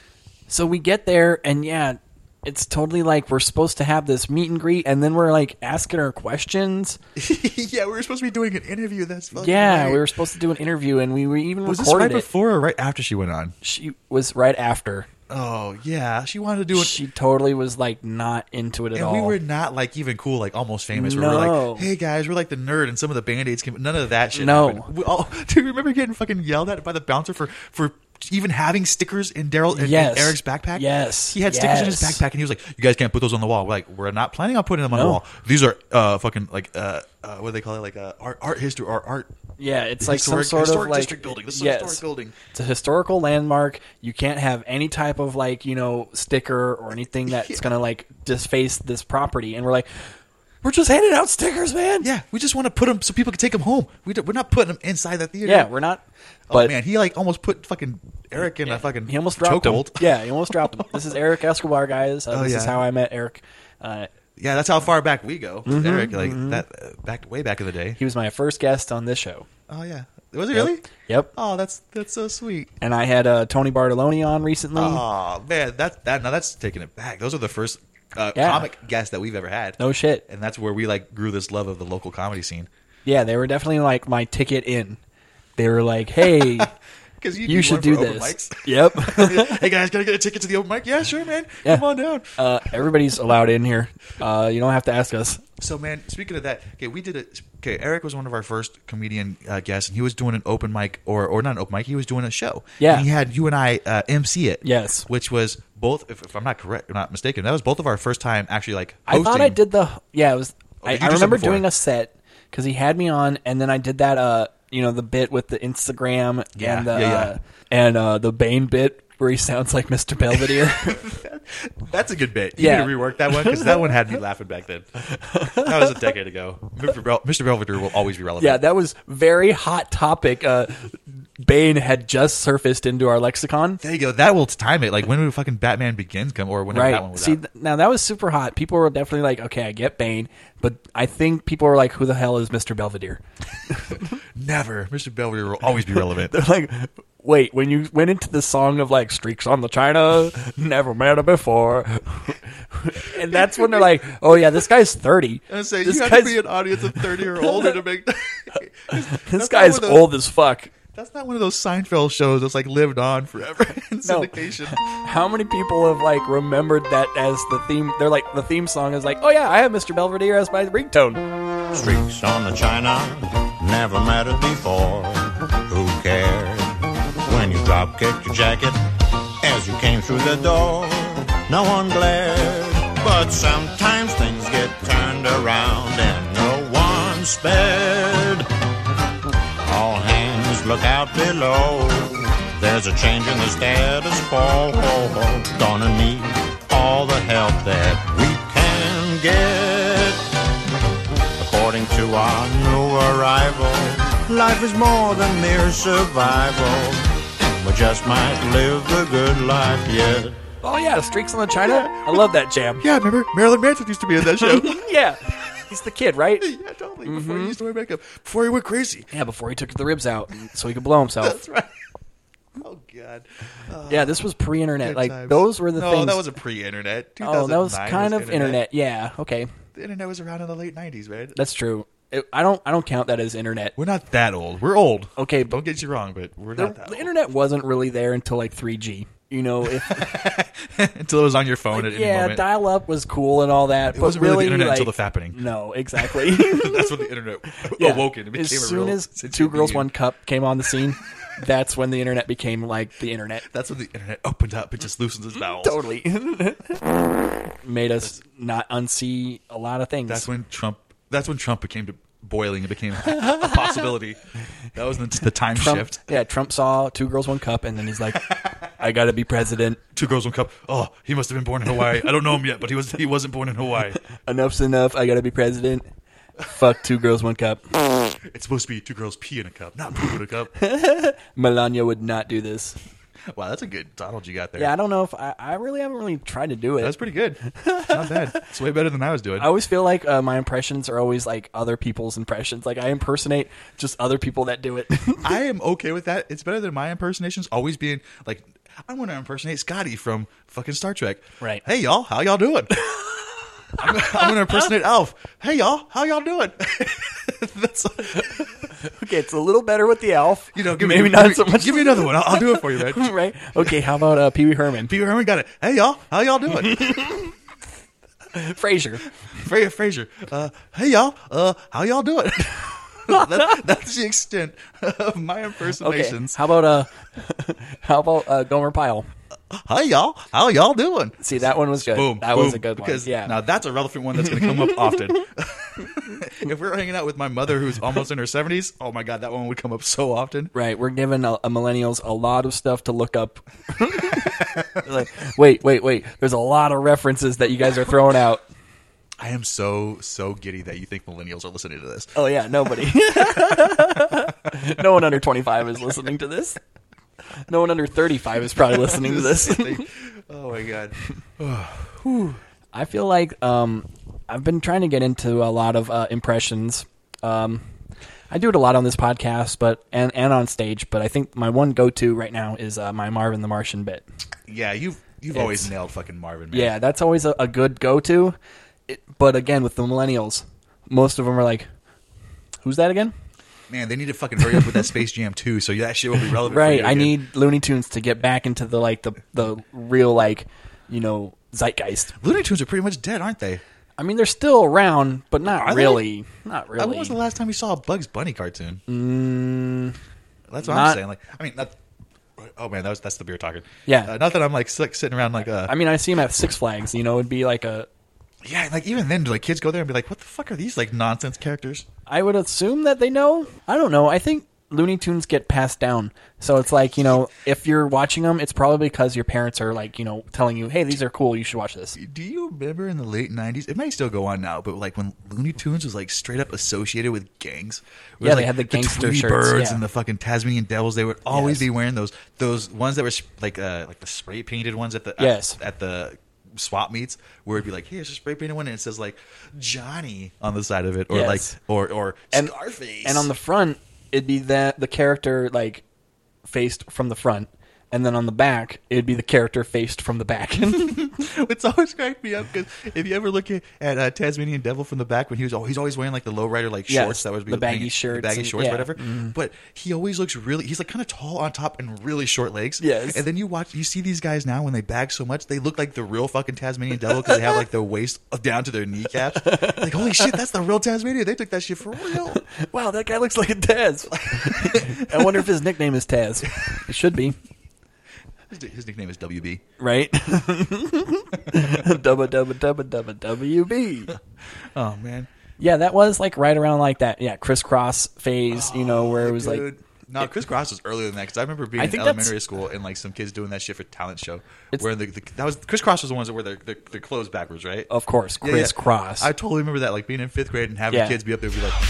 So we get there, and yeah, it's totally like we're supposed to have this meet and greet, and then we're like asking her questions. yeah, we were supposed to be doing an interview. That's fucking yeah, right. we were supposed to do an interview, and we were even Was this recorded right it. before or right after she went on? She was right after. Oh yeah, she wanted to do it. She totally was like not into it at and all. we were not like even cool, like almost famous. Where we're No. like, hey guys, we're like the nerd, and some of the band aids came. None of that shit. No. happened. We all, do you remember getting fucking yelled at by the bouncer for for even having stickers in Daryl and, Yes. Eric's backpack? Yes. he had stickers in his Yes. backpack, and he was like, "You guys can't put those on the wall." We're like, "We're not planning on putting them on No. the wall. These are uh fucking like uh, uh what do they call it? Like uh, art art history or art." yeah, it's like historic, some sort historic of like district building. This is yes. a historic building. It's a historical landmark. You can't have any type of like you know sticker or anything that's gonna like disface this property. And we're like, we're just handing out stickers, man. Yeah, we just want to put them so people can take them home. We do, we're not putting them inside the theater. yeah, we're not. Oh But man, he like almost put fucking Eric in a fucking He almost dropped him. chokehold. Yeah, he almost dropped him. This is Eric Escobar, guys. Uh, Oh, this is yeah. how I met Eric. Uh, Yeah, that's how far back we go. Eric, like that uh, back way back in the day. Mm-hmm, he was my first guest on this show. Oh yeah, was it really? Yep. Oh, that's that's so sweet. And I had uh, Tony Bartoloni on recently. Oh man, that that now that's taking it back. Those are the first uh, Yeah. comic guests that we've ever had. no shit. and that's where we like grew this love of the local comedy scene. Yeah, they were definitely like my ticket in. They were like, "Hey, Because you should do this." Yep. hey guys, gotta get a ticket to the open mic? Yeah, sure, man. Yeah. Come on down. uh, everybody's allowed in here. Uh, you don't have to ask us. So man, speaking of that, okay, we did it. Okay, Eric was one of our first comedian uh, guests, and he was doing an open mic or or not an open mic. He was doing a show. Yeah. and he had you and I uh, MC it. Yes. which was both. If, if I'm not correct, if I'm not mistaken, that was both of our first time actually like. I Hosting. Oh, thought I did the yeah. It was did I, you do I something remember before? doing a set because he had me on, and then I did that uh you know the bit with the Instagram Yeah, and the yeah, yeah. Uh, and uh, the Bane bit where he sounds like Mr. Belvedere. That's a good bit. You Yeah. need to rework that one because that one had me laughing back then. that was a decade ago. Mr. Bel- Mr. Belvedere will always be relevant. yeah, that was very hot topic. Uh, Bane had just surfaced into our lexicon. There you go. That will time it. Like when would fucking Batman Begins come, or whenever right. that one was See, out. th- now that was super hot. People were definitely like, okay, I get Bane, but I think people were like, who the hell is Mr. Belvedere? Never. Mr. Belvedere will always be relevant. They're like, wait, when you went into the song of like streaks on the China, never met her before, and that's when they're like, oh yeah, this guy's thirty. I say this you have to be an audience of thirty or older to make. this guy's old as fuck. That's not one of those Seinfeld shows that's like lived on forever in No. syndication. How many people have like remembered that as the theme? They're like the theme song is like, oh yeah, I have Mr. Belvedere as my ringtone. Streaks on the china, never mattered before. Who cared? When you drop kicked your jacket as you came through the door, no one glared. But sometimes things get turned around and no one's spared. All hands look out below. There's a change in the status quo. Gonna need all the help that we can get. According to our new arrival, life is more than mere survival. We just might live the good life yet. Oh yeah, Streaks on the China. I love that jam. Yeah, remember Marilyn Manson used to be in that show. yeah, he's the kid, right? yeah, totally. Before Mm-hmm. he used to wear makeup, before he went crazy. Yeah, before he took the ribs out so he could blow himself. That's right. Oh God. Uh, yeah, this was pre-internet. good Like times. those were the no, things. that was a pre-internet. oh, that was 2009 kind of internet. Yeah, okay, The internet was around in the late '90s, man. that's true. It, I don't I don't count that as internet. We're not that old. We're old. Okay, but Don't get you wrong, but we're the, not that the old. internet wasn't really there until like 3G. You know, if, until it was on your phone at any yeah, moment. dial up was cool and all that. it but wasn't really, the internet like, until the fappening. No, exactly. That's when the internet Yeah. awoken. It became as a soon real as two situation. girls one cup came on the scene, that's when the internet became like the internet. That's when the internet opened up. It just loosens its bowels. Totally made us not unsee a lot of things. That's when Trump. That's when Trump became to boiling. It became a possibility. That was the, the time Trump, shift. Yeah, Trump saw two girls, one cup, and then he's like, "I got to be president. Two girls, one cup. Oh, he must have been born in Hawaii. I don't know him yet, but he was. He wasn't born in Hawaii. Enough's enough. I got to be president. Fuck two girls, one cup. It's supposed to be two girls pee in a cup, not poo in a cup. Melania would not do this. Wow, that's a good Donald you got there. Yeah, I don't know if I, I really haven't really tried to do it. that's pretty good. Not bad. It's way better than I was doing. I always feel like uh, my impressions are always like other people's impressions. Like I impersonate just other people that do it. I am okay with that. It's better than my impersonations always being like, I want to impersonate Scotty from fucking Star Trek. Right. Hey y'all, how y'all doing? I'm, I'm gonna impersonate Alf. Hey y'all, how y'all doing? That's okay, it's a little better with the elf. you know, give me, maybe give not me- so much. Give me another one. I'll, I'll do it for you, man. right? Okay, how about uh, Pee Wee Herman, Peter Herman got it. Hey y'all, how y'all doing? Frasier? Freya Frazier. Uh, hey y'all, uh, how y'all doing? That- that's the extent of my Okay, impersonations. how about uh, how about uh, Gomer Pyle? Hey y'all, how y'all doing? See, that one was good. Boom. that boom, was a good because one. Yeah. Now that's a relevant one that's going to come up often. if we're hanging out with my mother who's almost in her 70s, oh my God, that one would come up so often. Right, we're giving a, a millennials a lot of stuff to look up. like, wait, wait, wait. There's a lot of references that you guys are throwing out. I am so, so giddy that you think millennials are listening to this. Oh yeah, nobody. no one under 25 is listening to this. No one under 35 is probably listening to this. oh my God. I feel like um, I've been trying to get into a lot of uh, impressions. Um, I do it a lot on this podcast, but and and on stage. But I think my one go-to right now is uh, my Marvin the Martian bit. Yeah, you've, you've always nailed fucking Marvin, man. Yeah, that's always a, a good go-to. It, but again, with the millennials, most of them are like, "Who's that again?" Man, they need to fucking hurry up with that Space Jam too, so that shit will be relevant. for Right. you I again. need Looney Tunes to get back into the like the the real like you know zeitgeist. Looney Tunes are pretty much dead, aren't they? Uh, I mean, they're still around, but not Are they? really. Not really. Mm, Uh, When was the last time you saw a Bugs Bunny cartoon? that's what not- I'm saying. Like, I mean, not, oh man, that was that's the beer talking. Yeah. uh, not that I'm like sick, sitting around like, uh, I mean, I see him at Six Flags. You know, it'd be like a. yeah, like even then, like kids go there and be like, what the fuck are these like nonsense characters? I would assume that they know. I don't know. I think Looney Tunes get passed down. So it's like, you know, if you're watching them, it's probably because your parents are like, you know, telling you, hey, these are cool. You should watch this. Do you remember in the late '90s? It might still go on now, but like when Looney Tunes was like straight up associated with gangs. It was, Yeah, they like, had the gangster Tweety shirts, Birds yeah. and the fucking Tasmanian Devils. They would always Yes. be wearing those those ones that were sp- like uh, like the spray painted ones at the at- Yes. at, the swap meets where it'd be like, hey, it's a spray painted one, and it says like Johnny on the side of it, or Yes. like or or And- Scarface, And on the front, it'd be that the character like faced from the front. And then on the back, it'd be the character faced from the back. it's always cracked me up because if you ever look at, at uh, Tasmanian Devil from the back when he was, oh, he's always wearing like the low rider like Yes, shorts that was the baggy the shirts baggy and- shorts, yeah. whatever. Mhm. But he always looks really, he's like kind of tall on top and really short legs. Yes. And then you watch, you see these guys now when they bag so much, they look like the real fucking Tasmanian Devil because they have like their waist down to their kneecaps. like holy shit, that's the real Tasmanian. They took that shit for real. wow, that guy looks like a Taz. I wonder if his nickname is Taz. It should be, His, his nickname is WB. right? Dubba dubba dubba dubba WB. Oh man, Yeah, that was like right around like that. Yeah, crisscross phase, you know, where it was like Dude. No, Chris Cross was earlier than that because I remember being I in think that's- elementary school and like some kids doing that shit for talent show. It's- Where the, the that was Chris Cross was the ones that wore their, their, their clothes backwards, right? Of course, Yeah, yeah. crisscross. I totally remember that, like being in fifth grade and having Yeah. kids be up there and be like,